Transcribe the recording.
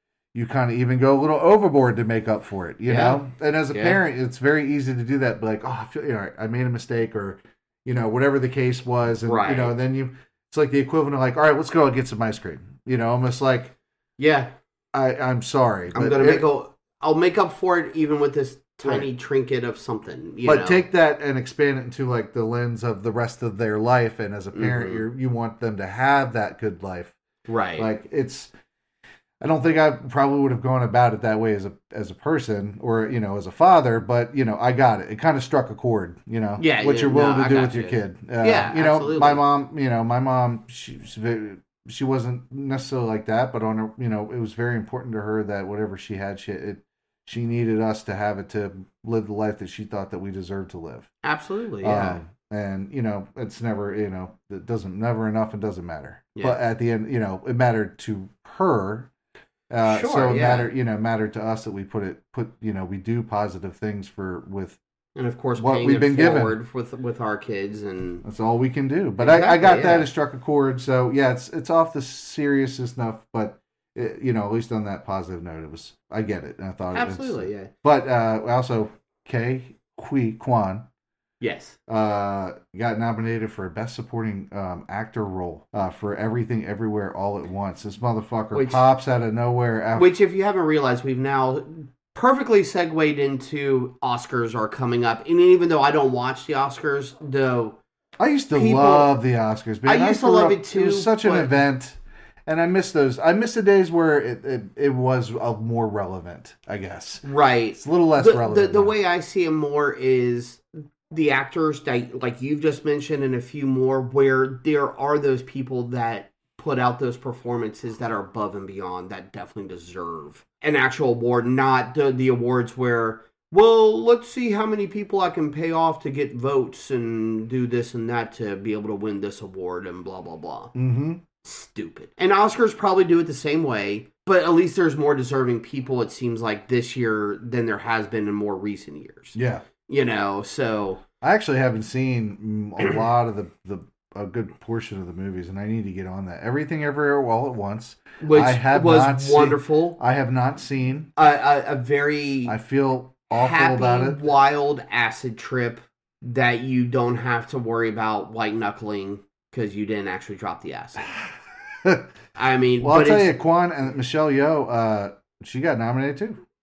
you kind of even go a little overboard to make up for it. You Yeah. know, and as a Yeah. parent, it's very easy to do that. But like, oh, I feel, you know, I made a mistake, or you know, whatever the case was, and you Right. know, then you, it's like the equivalent of like, all right, let's go and get some ice cream. You know, almost like Yeah, I, I'm sorry, I'm but gonna it- make a. I'll make up for it even with this tiny trinket of something. You but know? take that and expand it into like the lens of the rest of their life and as a parent Mhm. you're, you want them to have that good life right. like it's I don't think I probably would have gone about it that way as a as a person or you know as a father, but you know I got it. It kind of struck a chord, you know. Yeah, what yeah, you're willing no, to I do got with your you. kid. Uh, Yeah, you know absolutely. my mom. You know my mom. She was ve- she wasn't necessarily like that, but on her, you know, it was very important to her that whatever she had, she it she needed us to have it to live the life that she thought that we deserved to live. Absolutely, yeah. Um, and you know, it's never you know, it doesn't never enough and doesn't matter. Yeah. But at the end, you know, it mattered to her. Uh, Sure, so it yeah. mattered, you know, mattered to us that we put it put you know we do positive things for with and of course, what paying we've it been given. forward with with our kids and that's all we can do. But I, I Exactly, got that yeah. it struck a chord. So yeah, it's it's off the serious enough, but it, you know, at least on that positive note, it was I get it. And I thought it was- absolutely, yeah, But uh, also, K Hui Kwan. yes, uh, got nominated for best supporting um, actor role uh, for Everything Everywhere All at Once. This motherfucker Which- pops out of nowhere. After, Which, if you haven't realized, we've now perfectly segued into Oscars are coming up. And even though I don't watch the Oscars, though, I used to people- love the Oscars. man. I used to grew love up- it too, It was such an but- event, and I miss those. I miss the days where it it, it was uh, more relevant. I guess right? it's a little less the, relevant. the, the now. way I see it more is the actors that, like you've just mentioned, and a few more, where there are those people that put out those performances that are above and beyond that definitely deserve an actual award, not the, the awards where. Well, let's see how many people I can pay off to get votes and do this and that to be able to win this award and blah blah blah Mm-hmm. stupid. And Oscars probably do it the same way, but at least there's more deserving people, it seems like, this year than there has been in more recent years. Yeah, You know, so I actually haven't seen mm, a lot of the the a good portion of the movies, and I need to get on that. Everything Everywhere All at Once. which I have not was seen- wonderful. I have not seen. A, a, a very I feel awful happy, about it. wild acid trip that you don't have to worry about white knuckling because you didn't actually drop the acid. I mean, well, I'll but tell it's- you, Quan and Michelle Yeoh, uh, she got nominated too.